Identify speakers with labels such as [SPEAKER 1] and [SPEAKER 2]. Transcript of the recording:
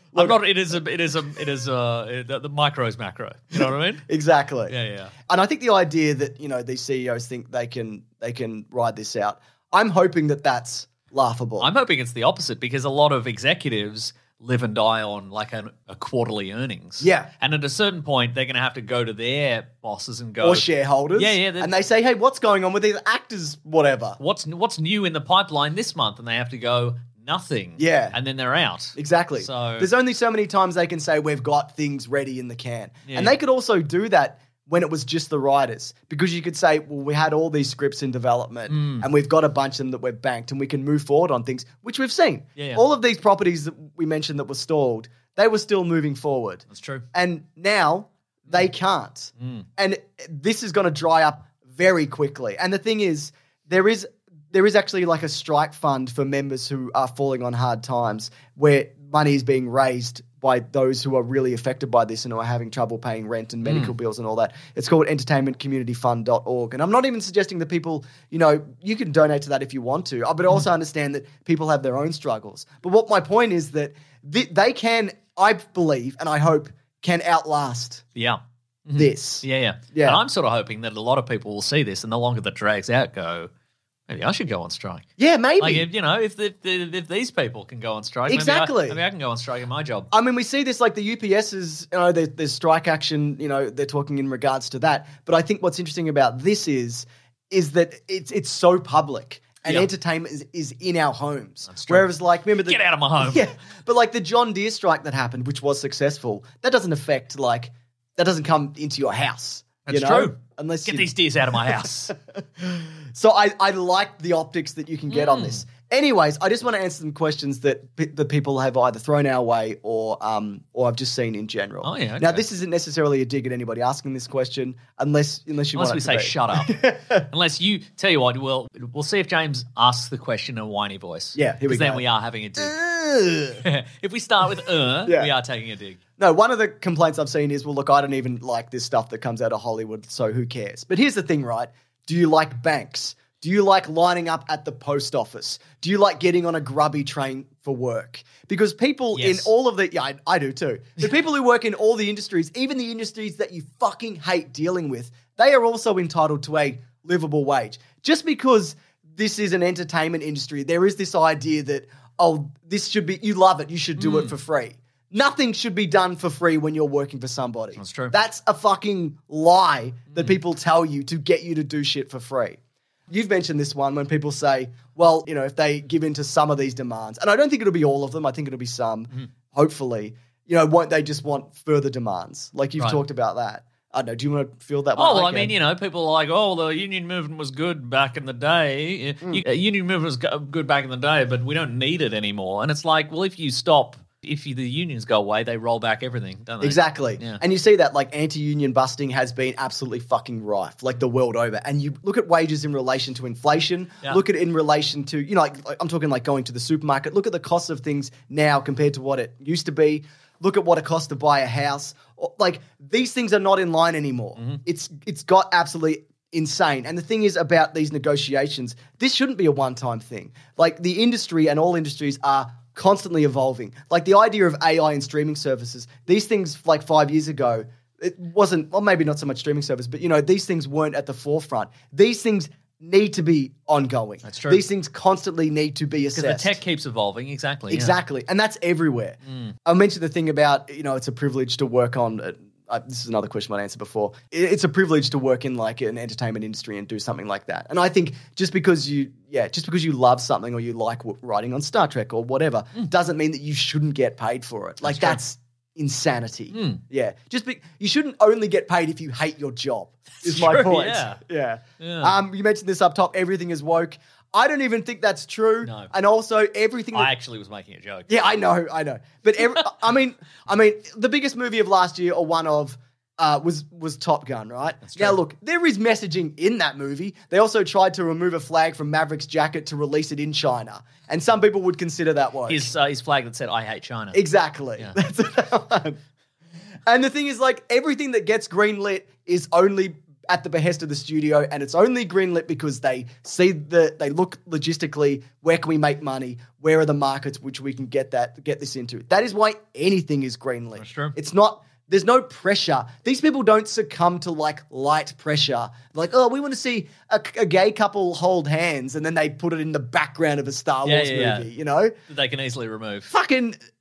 [SPEAKER 1] I'm not. It is a. It is a. It is a. It, the, the micro is macro. You know what I mean?
[SPEAKER 2] exactly.
[SPEAKER 1] Yeah, yeah.
[SPEAKER 2] And I think the idea that you know these CEOs think they can they can ride this out. I'm hoping that that's laughable.
[SPEAKER 1] I'm hoping it's the opposite because a lot of executives live and die on like an, a quarterly earnings.
[SPEAKER 2] Yeah.
[SPEAKER 1] and at a certain point, they're going to have to go to their bosses and go,
[SPEAKER 2] or shareholders.
[SPEAKER 1] Yeah, yeah, they're-
[SPEAKER 2] And they say, hey, what's going on with these actors, whatever.
[SPEAKER 1] "What's what's new in the pipeline this month?" And they have to go, "Nothing."
[SPEAKER 2] Yeah.
[SPEAKER 1] and then they're out.
[SPEAKER 2] Exactly.
[SPEAKER 1] So-
[SPEAKER 2] There's only so many times they can say, we've got things ready in the can.
[SPEAKER 1] Yeah,
[SPEAKER 2] and
[SPEAKER 1] yeah.
[SPEAKER 2] they could also do that when it was just the writers because you could say, well, we had all these scripts in development
[SPEAKER 1] Mm.
[SPEAKER 2] and we've got a bunch of them that we've banked and we can move forward on things, which we've seen.
[SPEAKER 1] Yeah, yeah.
[SPEAKER 2] All of these properties that we mentioned that were stalled, they were still moving forward.
[SPEAKER 1] That's true.
[SPEAKER 2] and now they can't. And this is going to dry up very quickly. And the thing is, there is there is actually like a strike fund for members who are falling on hard times, where money is being raised by those who are really affected by this and who are having trouble paying rent and medical bills and all that. It's called entertainmentcommunityfund.org. And I'm not even suggesting that people, you know, you can donate to that if you want to, uh, but also understand that people have their own struggles. But what my point is that th- they can, I believe, and I hope, can outlast
[SPEAKER 1] Yeah.
[SPEAKER 2] this.
[SPEAKER 1] Mm-hmm. Yeah, yeah,
[SPEAKER 2] Yeah.
[SPEAKER 1] And I'm sort of hoping that a lot of people will see this, and the longer that drags out, go, maybe I should go on strike.
[SPEAKER 2] Yeah, maybe.
[SPEAKER 1] Like if, you know, if the, the, if these people can go on strike, maybe I-
[SPEAKER 2] Exactly. Oh,
[SPEAKER 1] Maybe I, can go on strike in my job.
[SPEAKER 2] I mean, we see this like the UPS's, you know, there- there's strike action, you know, they're talking in regards to that. But I think what's interesting about this is, is that it's it's so public and
[SPEAKER 1] Yeah.
[SPEAKER 2] entertainment is, is in our homes.
[SPEAKER 1] true.
[SPEAKER 2] Whereas, like, remember the
[SPEAKER 1] Get out of my home.
[SPEAKER 2] yeah, but like the John Deere strike that happened, which was successful, that doesn't affect like that doesn't come into your house. you
[SPEAKER 1] That's
[SPEAKER 2] know?
[SPEAKER 1] true.
[SPEAKER 2] Unless
[SPEAKER 1] Get
[SPEAKER 2] you-
[SPEAKER 1] these deers out of my house.
[SPEAKER 2] so I, I like the optics that you can get
[SPEAKER 1] Mm.
[SPEAKER 2] on this. Anyways, I just want to answer some questions that pe- that people have either thrown our way or um or I've just seen in general.
[SPEAKER 1] Oh, yeah,
[SPEAKER 2] Now
[SPEAKER 1] okay.
[SPEAKER 2] this isn't necessarily a dig at anybody asking this question, unless unless you
[SPEAKER 1] Unless
[SPEAKER 2] want
[SPEAKER 1] we
[SPEAKER 2] it to
[SPEAKER 1] say
[SPEAKER 2] be.
[SPEAKER 1] shut up. Unless you tell you what, we'll we'll see if James asks the question in a whiny voice.
[SPEAKER 2] Yeah, here we
[SPEAKER 1] 'Cause Then
[SPEAKER 2] go.
[SPEAKER 1] we are having a dig.
[SPEAKER 2] Ugh.
[SPEAKER 1] if we start with uh,
[SPEAKER 2] Yeah.
[SPEAKER 1] we are taking a dig.
[SPEAKER 2] No, one of the complaints I've seen is, well, look, I don't even like this stuff that comes out of Hollywood, so who cares? But here's the thing, right? Do you like banks? Do you like lining up at the post office? Do you like getting on a grubby train for work? Because people
[SPEAKER 1] Yes.
[SPEAKER 2] in all of the, yeah, I, I do too. The people who work in all the industries, even the industries that you fucking hate dealing with, they are also entitled to a livable wage. Just because this is an entertainment industry, there is this idea that, oh, this should be, you love it, you should do
[SPEAKER 1] Mm.
[SPEAKER 2] it for free. Nothing should be done for free when you're working for somebody.
[SPEAKER 1] That's true. Mm.
[SPEAKER 2] That's a fucking lie that people tell you to get you to do shit for free. You've mentioned this one when people say, well, you know, if they give in to some of these demands, and I don't think it'll be all of them, I think it'll be some,
[SPEAKER 1] Mm-hmm.
[SPEAKER 2] hopefully, you know, won't they just want further demands? Like you've
[SPEAKER 1] Right.
[SPEAKER 2] talked about that. I don't know. Do you want to feel that one?
[SPEAKER 1] Oh, well, I mean, you know, people are like, oh, the union movement was good back in the
[SPEAKER 2] Mm.
[SPEAKER 1] day. Uh, you- uh, Union movement was go- good back in the day, but we don't need it anymore. And it's like, well, if you stop If you, the unions go away, they roll back everything, don't they?
[SPEAKER 2] Exactly.
[SPEAKER 1] Yeah.
[SPEAKER 2] And you see that like anti-union busting has been absolutely fucking rife, like the world over. And you look at wages in relation to inflation,
[SPEAKER 1] Yeah.
[SPEAKER 2] look at it in relation to, you know, like, like, I'm talking like going to the supermarket, look at the cost of things now compared to what it used to be. Look at what it costs to buy a house. Or- Like these things are not in line anymore.
[SPEAKER 1] Mm-hmm.
[SPEAKER 2] It's it's got absolutely insane. And the thing is about these negotiations, this shouldn't be a one-time thing. Like the industry and all industries are constantly evolving. Like the idea of AI and streaming services, these things like five years ago, it wasn't, well, maybe not so much streaming service, but you know, these things weren't at the forefront. These things need to be ongoing. That's
[SPEAKER 1] true.
[SPEAKER 2] These things constantly need to be assessed.
[SPEAKER 1] Because the tech keeps evolving. Exactly. yeah. Mm.
[SPEAKER 2] Exactly, and that's everywhere. I mentioned the thing about you know it's a privilege to work on. Uh, uh, this is another question I answered before. I- It's a privilege to work in like an entertainment industry and do something like that. And I think just because you yeah just because you love something or you like w- writing on Star Trek or whatever doesn't mean that you shouldn't get paid for it. Like
[SPEAKER 1] Mm. true. Mm.
[SPEAKER 2] that's. Insanity. Yeah. Just be, you shouldn't only get paid if you hate your job, is my
[SPEAKER 1] True,
[SPEAKER 2] point.
[SPEAKER 1] yeah.
[SPEAKER 2] Yeah.
[SPEAKER 1] Yeah.
[SPEAKER 2] Um, you mentioned this up top everything is woke. I don't even think that's true.
[SPEAKER 1] No.
[SPEAKER 2] And also, everything that
[SPEAKER 1] I actually was making a joke.
[SPEAKER 2] yeah, I know, I know. But every, I mean, I mean, the biggest movie of last year, or one of, uh, was was Top Gun, right? Now
[SPEAKER 1] true.
[SPEAKER 2] look, there is messaging in that movie. They also tried to remove a flag from Maverick's jacket to release it in China, and some people would consider that woke.
[SPEAKER 1] His, uh, his flag that said, I hate China.
[SPEAKER 2] Exactly. That's what I want. And the thing is, like, everything that gets greenlit is only at the behest of the studio, and it's only greenlit because they see the they look logistically, where can we make money? Where are the markets which we can get that get this into? That is why anything is greenlit.
[SPEAKER 1] That's true.
[SPEAKER 2] It's not. There's no pressure. These people don't succumb to like light pressure. Like, oh, we want to see a, a gay couple hold hands, and then they put it in the background of a Star
[SPEAKER 1] Yeah,
[SPEAKER 2] Wars
[SPEAKER 1] yeah, yeah.
[SPEAKER 2] movie. You know,
[SPEAKER 1] That they can easily remove.
[SPEAKER 2] fucking